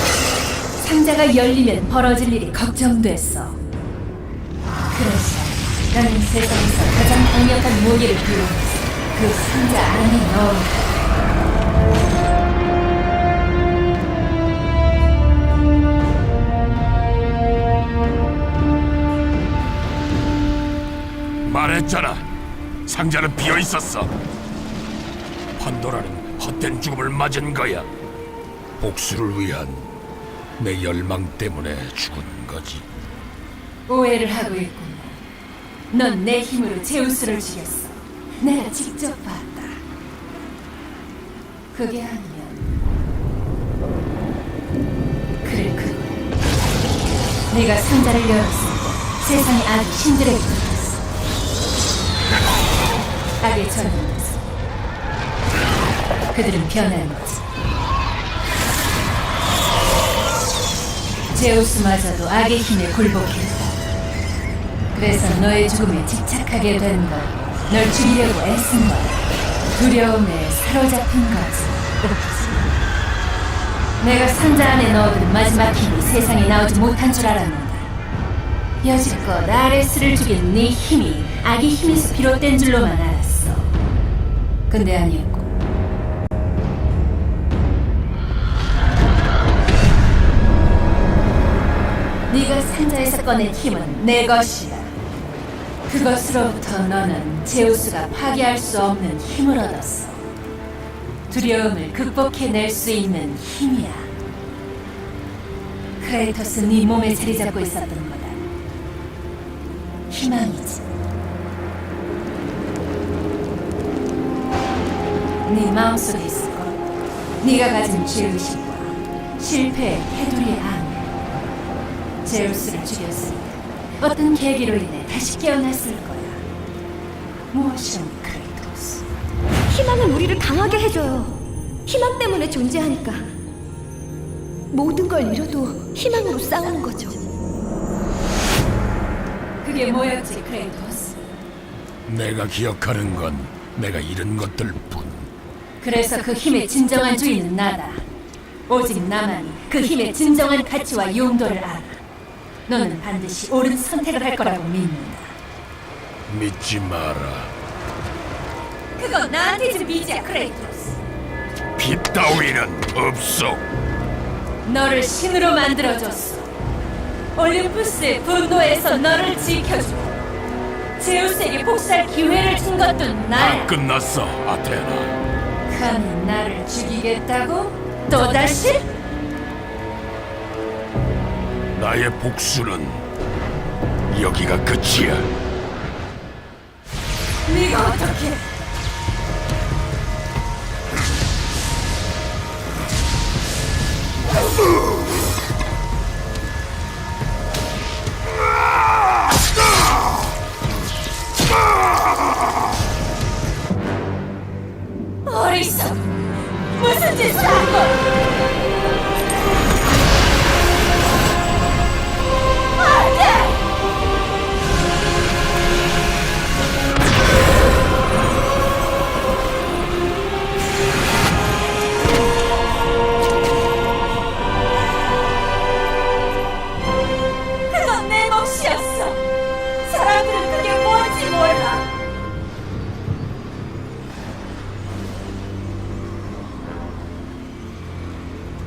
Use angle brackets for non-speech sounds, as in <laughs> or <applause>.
상자가 열리면 벌어질 일이 걱정됐어. 그래서 나는 세상에서 가장 강력한 무기를 비워냈어. 그 상자 안에 넣은 말했잖아. 상자는 비어 있었어. 판도라는 헛된 죽음을 맞은 거야. 복수를 위한 내 열망 때문에 죽은 거지. 오해를 하고 있구나. 넌내 힘으로 제우스를 죽였어. 내가 직접 봤다. 그게 아니면 그래 그거. 내가 상자를 열었을 때 세상의 신들에게 붙었어. 악의 전능에서 그들은 변한 거지. 제우스마저도 악의 힘에 굴복했다. 그래서 너의 죽음에 집착하게 된 걸, 널 죽이려고 애쓴 거야. 두려움에 사로잡힌 거지. 내가 상자 안에 넣어둔 마지막 힘이 세상에 나오지 못한 줄 알았는데 여지껏 아레스를 죽인 네 힘이 악의 힘에서 비롯된 줄로만 알았어. 근데 아니었고. 네가 상자에서 꺼낸 힘은 내 것이다. 그것으로부터 너는 제우스가 파괴할 수 없는 힘을 얻었어. 두려움을 극복해낼 수 있는 힘이야. 크레이터스 네 몸에 자리 잡고 있었던 거다. 희망이지. 네 마음속에 있을 것. 네가 가진 죄의식과 실패의 테두리의 암. 제우스를 죽였으니까 어떤 계기로 인해 다시 깨어났을 거야. 무엇이든 크레이토스. 희망은 우리를 강하게 해줘요. 희망 때문에 존재하니까. 모든 걸 잃어도 희망으로 싸우는 거죠. 그게 뭐였지, 크레이토스? 내가 기억하는 건 내가 잃은 것들 뿐. 그래서 그 힘의 진정한 주인은 나다. 오직 나만이 그 힘의 진정한 가치와 용도를 알아. 너는 반드시 옳은 선택을 할 거라고 믿는다. 믿지 마라. 그건 나한테 준 빚이야, 크레이토스. 빛 따위는 없어. 너를 신으로 만들어줬어. 올림푸스의 분노에서 너를 지켜주고 제우스에게 복수할 기회를 준 것도 다 나야. 끝났어, 아테나. 감히 나를 죽이겠다고? 또다시? 나의 복수는 여기가 끝이야. 네가 어떻게? <laughs> 어리석! 무슨 짓을 한 거